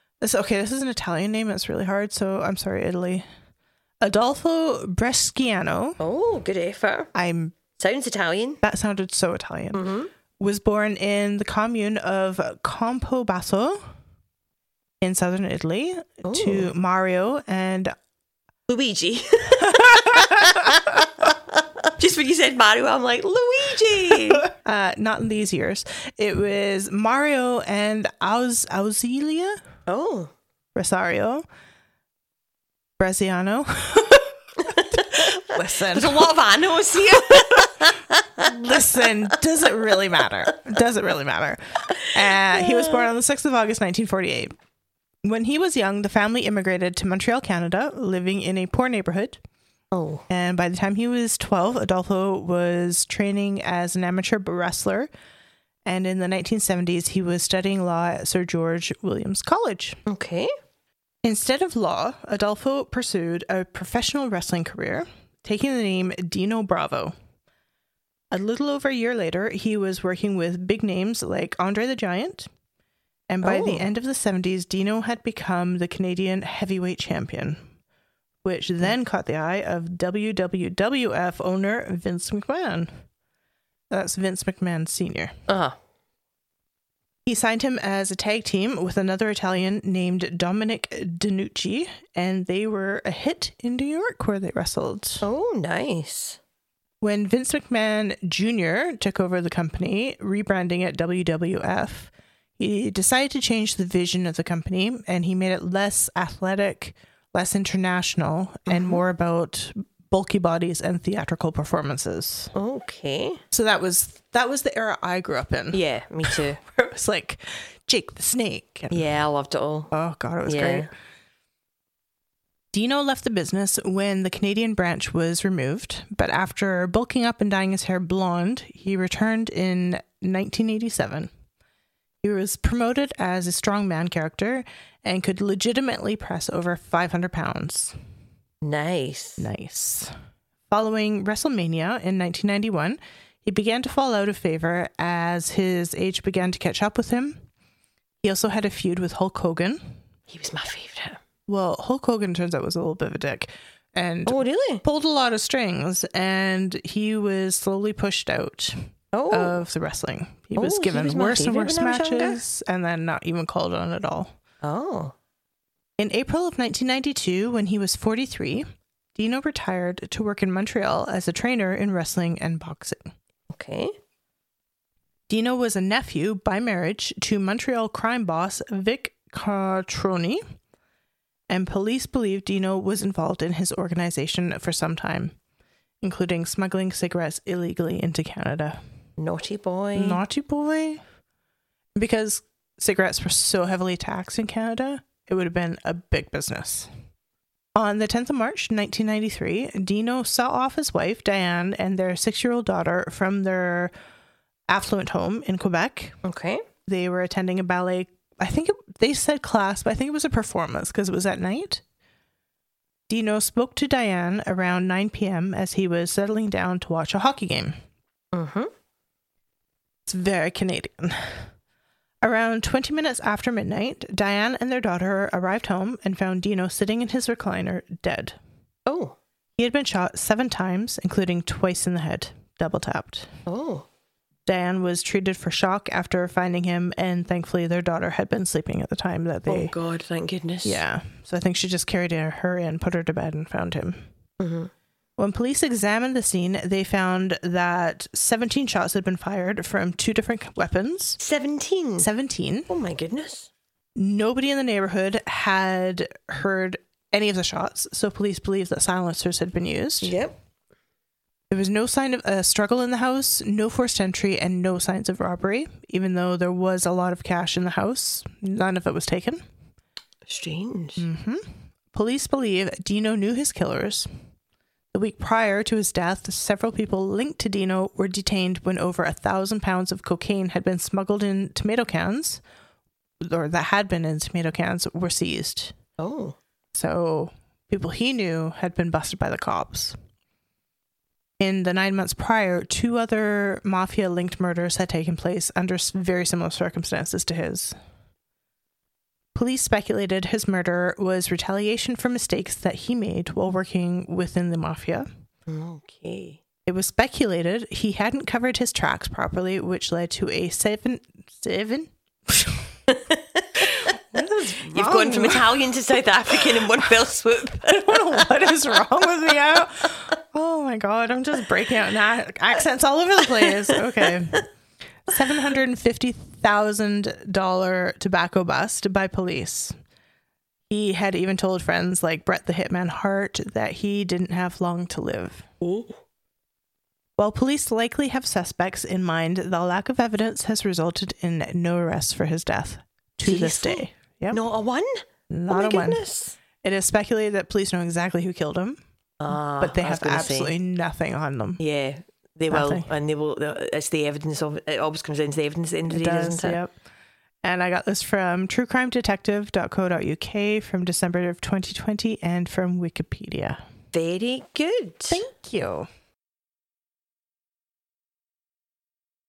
this. Okay, this is an Italian name. It's really hard. So I'm sorry, Italy. Adolfo Bresciano. Oh, good effort. I'm. Sounds Italian. That sounded so Italian. Mm-hmm. Was born in the commune of Campobasso in southern Italy to Mario and Luigi. Just when you said Mario, I'm like Luigi. uh, not in these years. It was Mario and Aus Auxilia. oh, Rosario, Braziano. listen, there's a lot of annos here. listen. Does it really matter? Does it really matter? Uh, he was born on the 6th of August, 1948. When he was young, the family immigrated to Montreal, Canada, living in a poor neighborhood. oh, And by the time he was 12, Adolfo was training as an amateur wrestler. And in the 1970s, he was studying law at Sir George Williams College. okay. Instead of law, Adolfo pursued a professional wrestling career, taking the name Dino Bravo. A little over a year later, he was working with big names like Andre the Giant. And by Oh. the end of the 70s, Dino had become the Canadian heavyweight champion, which then caught the eye of WWF owner Vince McMahon. That's Vince McMahon Sr. Uh He signed him as a tag team with another Italian named Dominic DeNucci, and they were a hit in New York where they wrestled. oh, nice. When Vince McMahon Jr. took over the company, rebranding it WWF, He decided to change the vision of the company and he made it less athletic, less international, and uh-huh. more about bulky bodies and theatrical performances. Okay. So that was that was the era I grew up in. Yeah, me too. Where it was like Jake the Snake. and- Yeah, I loved it all. Oh god, it was Yeah. great. Dino left the business when the Canadian branch was removed, but after bulking up and dyeing his hair blonde, he returned in 1987. He was promoted as a strongman character and could legitimately press over 500 pounds. Nice. Nice. Following WrestleMania in 1991, he began to fall out of favor as his age began to catch up with him. He also had a feud with Hulk Hogan. He was my favorite. Well, Hulk Hogan turns out was a little bit of a dick and Oh, really? pulled a lot of strings, and he was slowly pushed out Oh, of the wrestling. He Oh, was he given was worse and worse matches, and then not even called on at all. oh, In April of 1992, when he was 43, Dino retired to work in Montreal as a trainer in wrestling and boxing. okay. Dino was a nephew by marriage to Montreal crime boss Vic Cotroni, and police believe Dino was involved in his organization for some time, including smuggling cigarettes illegally into Canada. Naughty boy. Naughty boy. Because cigarettes were so heavily taxed in Canada, it would have been a big business. On the 10th of March 1993, Dino saw off his wife, Diane, and their six year old daughter from their affluent home in Quebec. Okay. They were attending a ballet. I think it, they said class, but I think it was a performance because it was at night. Dino spoke to Diane around 9 p.m. as he was settling down to watch a hockey game. Mm-hmm. It's very Canadian. Around 20 minutes after midnight, Diane and their daughter arrived home and found Dino sitting in his recliner, dead. Oh, He had been shot seven times, including twice in the head, double tapped. oh. Diane was treated for shock after finding him, and thankfully their daughter had been sleeping at the time that they. Oh. God! Thank goodness. Yeah, so I think she just carried her in, put her to bed, and found him. Mm-hmm. When police examined the scene, they found that 17 shots had been fired from two different weapons. Seventeen. 17. Oh my goodness. Nobody in the neighborhood had heard any of the shots, so police believe that silencers had been used. Yep. There was no sign of a struggle in the house, no forced entry, and no signs of robbery, even though there was a lot of cash in the house. None of it was taken. Strange. hmm Police believe Dino knew his killers. The week prior to his death, several people linked to Dino were detained when over a thousand pounds of cocaine had been smuggled in tomato cans, or that had been in tomato cans, were seized. Oh. So people he knew had been busted by the cops. In the nine months prior, two other mafia linked murders had taken place under very similar circumstances to his. Police speculated his murder was retaliation for mistakes that he made while working within the mafia. Okay. It was speculated he hadn't covered his tracks properly, which led to a seven seven. what is You've gone from Italian to South African in one fell swoop. I don't know what is wrong with me. I oh my god, I'm just breaking out in accents all over the place. Okay. Seven hundred and fifty thousand dollar tobacco bust by police. He had even told friends like Bret the Hitman Hart that he didn't have long to live. While police likely have suspects in mind, the lack of evidence has resulted in no arrests for his death to this day. Yep. Not a one? Not oh a one. It is speculated that police know exactly who killed him, Ah, but they have gonna say. absolutely nothing on them. Yeah, they Nothing. will, and they will. It's the evidence of it. Always comes down to the evidence at the end of the It day, does, doesn't it? yep. And I got this from truecrimedetective.co.uk from December of 2020 and from Wikipedia. Very good. Thank you.